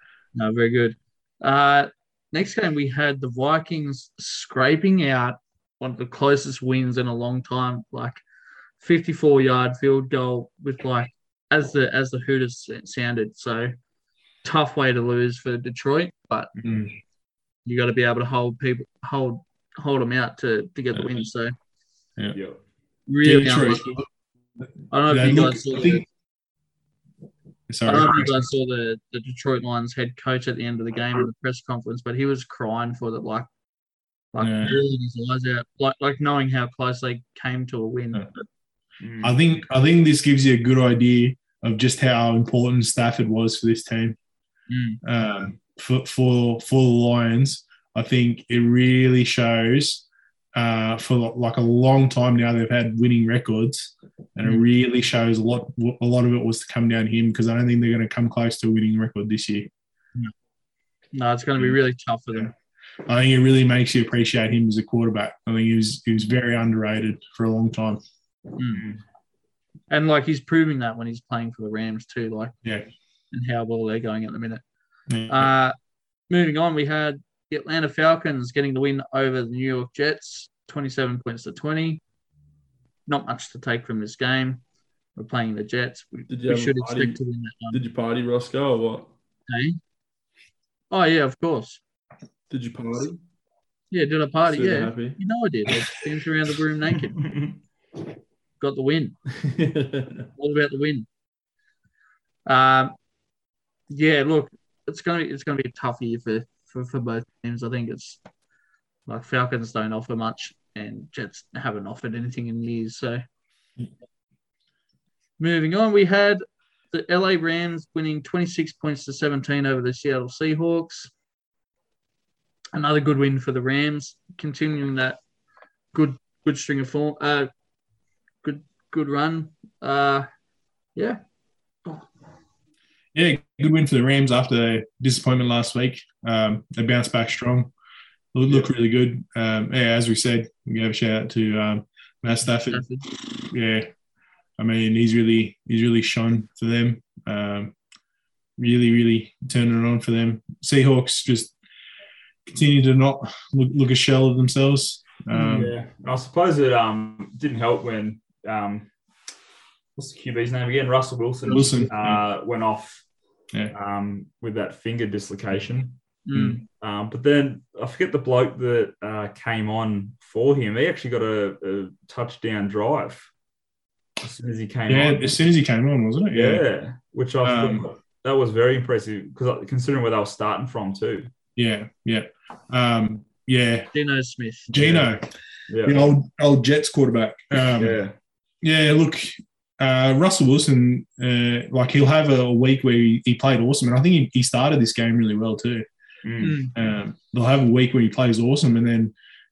No, very good. Uh, next game, we had the Vikings scraping out one of the closest wins in a long time, like 54 yard field goal with like as the as the Hooters sounded. So tough way to lose for Detroit, but mm, you got to be able to hold people hold hold them out to to get the win. So Yeah, really Detroit. unlucky. I don't know if They you look- guys saw I the, think- I don't know Sorry, if you guys saw the, the Detroit Lions head coach at the end of the game in the press conference, but he was crying for the like like Yeah. bawling his eyes out, like like knowing how close they came to a win. Yeah. Mm. I think I think this gives you a good idea of just how important Stafford was for this team. Mm. um, for, for for the Lions, I think it really shows. Uh, for like a long time now, they've had winning records, and it Mm. really shows a lot. A lot of it was to come down to him because I don't think they're going to come close to a winning record this year. No, it's Mm. going to be really tough for them. I think it really makes you appreciate him as a quarterback. I think he was he was very underrated for a long time. Mm. And like he's proving that when he's playing for the Rams too, like Yeah. and how well they're going at the minute. Yeah. Uh, moving on, we had the Atlanta Falcons getting the win over the New York Jets, 27 points to 20. Not much to take from this game. We're playing the Jets. We, Did we you have a should party? expect to win that one. Did you party, Roscoe, or what? eh? Oh, yeah, of course. Did you party? Yeah, did a party. Super yeah, happy. you know I did. I danced around the room naked. Got the win. All about the win. Um, yeah, look, it's gonna it's gonna be a tough year for, for, for both teams. I think it's like Falcons don't offer much, and Jets haven't offered anything in years. So, moving on, we had the LA Rams winning twenty six points to seventeen over the Seattle Seahawks. Another good win for the Rams, continuing that good good string of form, uh, good good run. Uh, yeah, yeah, good win for the Rams after their disappointment last week. Um, they bounced back strong. Look, look really good. Um, yeah, as we said, we gave a shout out to um, Matt Stafford. Stafford. yeah, I mean he's really he's really shone for them. Um, really, really turning it on for them. Seahawks just continue to not look, look a shell of themselves. Um, yeah, and I suppose it um didn't help when um what's the QB's name again? Russell Wilson. Wilson, uh, went off Yeah. um with that finger dislocation. Mm. Um, but then I forget the bloke that uh, came on for him. He actually got a, a touchdown drive as soon as he came yeah, on. as soon as he came on, wasn't it? yeah. which I Um, thought that was very impressive because considering where they were starting from too. yeah, yeah, um, yeah. Dino Smith. Gino, Yeah, the old old Jets quarterback. Um, yeah, Yeah, look, uh, Russell Wilson, uh, like he'll have a week where he, he played awesome, and I think he, he started this game really well too. Mm. Mm. Um, they'll have a week where he plays awesome, and then